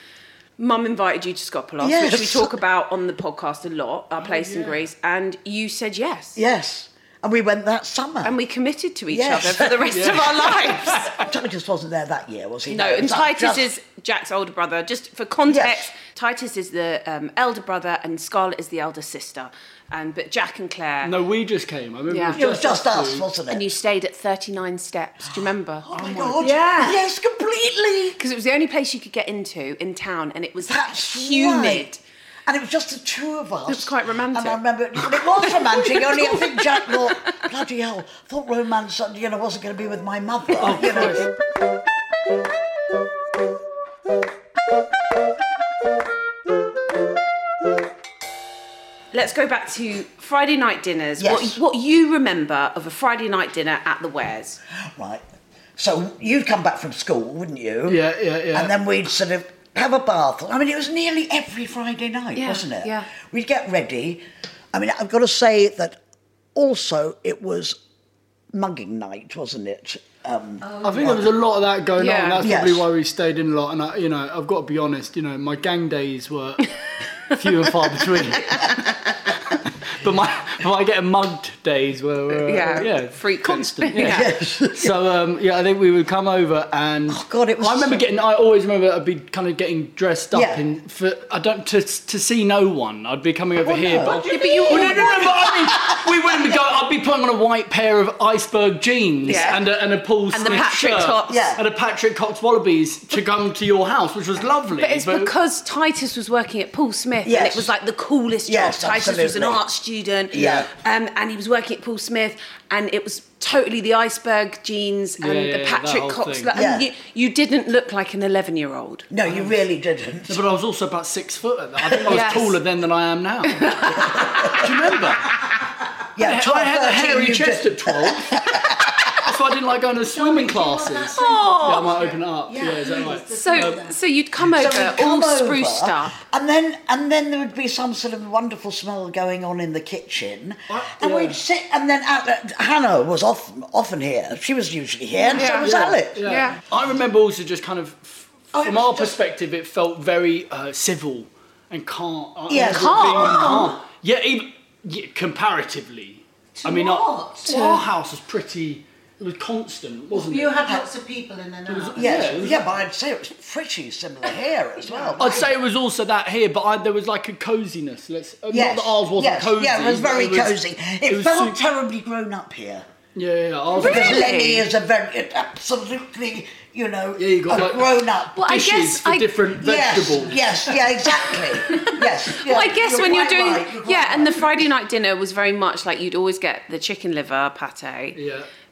Mum invited you to Skopelos, which we Yes. talk about on the podcast a lot, our place in Greece, and you said yes. Yes. And we went that summer. And we committed to each Yes. other for the rest of our lives. Titus wasn't there that year, was he? No, and it's Titus just- is Jack's older brother. Just for context, Titus is the um, elder brother, and Scarlett is the elder sister. And but Jack and Claire, No, we just came. I remember Yeah. It was just us, two. wasn't it? and you stayed at 39 Steps. Do you remember? Oh my god! Yeah. Yes, completely. Because it was the only place you could get into in town, and it was That's humid. right. And it was just the two of us. It was quite romantic. Oh And I remember it, but it was romantic. only I think Jack thought, bloody hell, thought romance, you know, wasn't going to be with my mother. you know. Let's go back to Friday night dinners. Yes. What, what you remember of a Friday night dinner at the Wares? Right. So you'd come back from school, wouldn't you? Yeah, yeah, yeah. And then we'd sort of have a bath. I mean, it was nearly every Friday night, Yeah, wasn't it? yeah. We'd get ready. I mean, I've got to say that also it was mugging night, wasn't it? Um, Oh, I think there was a lot of that going Yeah. on. That's Yes. probably why we stayed in a lot. And I, you know, I've got to be honest. You know, my gang days were few and far between. but my but my getting mugged days were uh, Yeah, yeah frequent. constant. Yeah. Yeah. yes. So um, yeah, I think we would come over and Oh, God, it was I remember so- getting. I always remember I'd be kind of getting dressed up Yeah. in for. I don't to to see no one. I'd be coming over here, no. What but. do Oh, Yeah, but you Well, all no, no, no, but I mean, we wouldn't be going. I'd be putting on a white pair of iceberg jeans Yeah. and a and a Paul And the Smith Patrick shirt tops. Yeah. and a Patrick Cox Wallabies to come to your house, which was lovely. But it's because Titus was working at Paul Smith, and it Yes. was like the coolest job. Yes, Titus was an absolutely. art student, Yeah. um, and he was working at Paul Smith, and it was totally the iceberg jeans and Yeah, yeah, the yeah, Patrick that whole Cox. thing. Like, and Yeah. you, you didn't look like an eleven-year-old. No, you really didn't. But I was also about six foot at that. I think I was Yes. taller then than I am now. Do you remember? Yeah, I had a 12, 13, hairy you chest did. at twelve. That's why I didn't like going to swimming classes. Yeah, I might open it up. Yeah, is that right? Um, So, so you'd come over So we'd all come over, spruced up. And then and then there would be some sort of wonderful smell going on in the kitchen. And Yeah. we'd sit and then uh, Hannah was often often here. She was usually here and so was Alex. Yeah. I remember also just kind of, f- Oh, it from was our just- perspective, it felt very uh, civil and calm. I Yeah, remember it calm. being calm. Yeah, even yeah, comparatively. I mean, Our, what? to our house was pretty. It was constant, wasn't you it? had lots of people in and out. Yes. Yeah. Yeah, but I'd say it was pretty similar here as well. I'd say it was also that here, but I, there was like a coziness. Let's uh, Yes, not that ours wasn't yes, cozy. Yeah, it was but very cosy. It, was felt su- terribly grown up here. yeah, yeah, yeah, ours Because was Lenny is a very absolutely, you know, Yeah, you got a like- grown up. Well, I dishes guess for I- different vegetables. Yes, yes, yeah, exactly. yes. yeah, Well, I guess when you're quite doing right, you're quite yeah, and the right. Friday night dinner was very much like you'd always get the chicken liver pate, Yeah.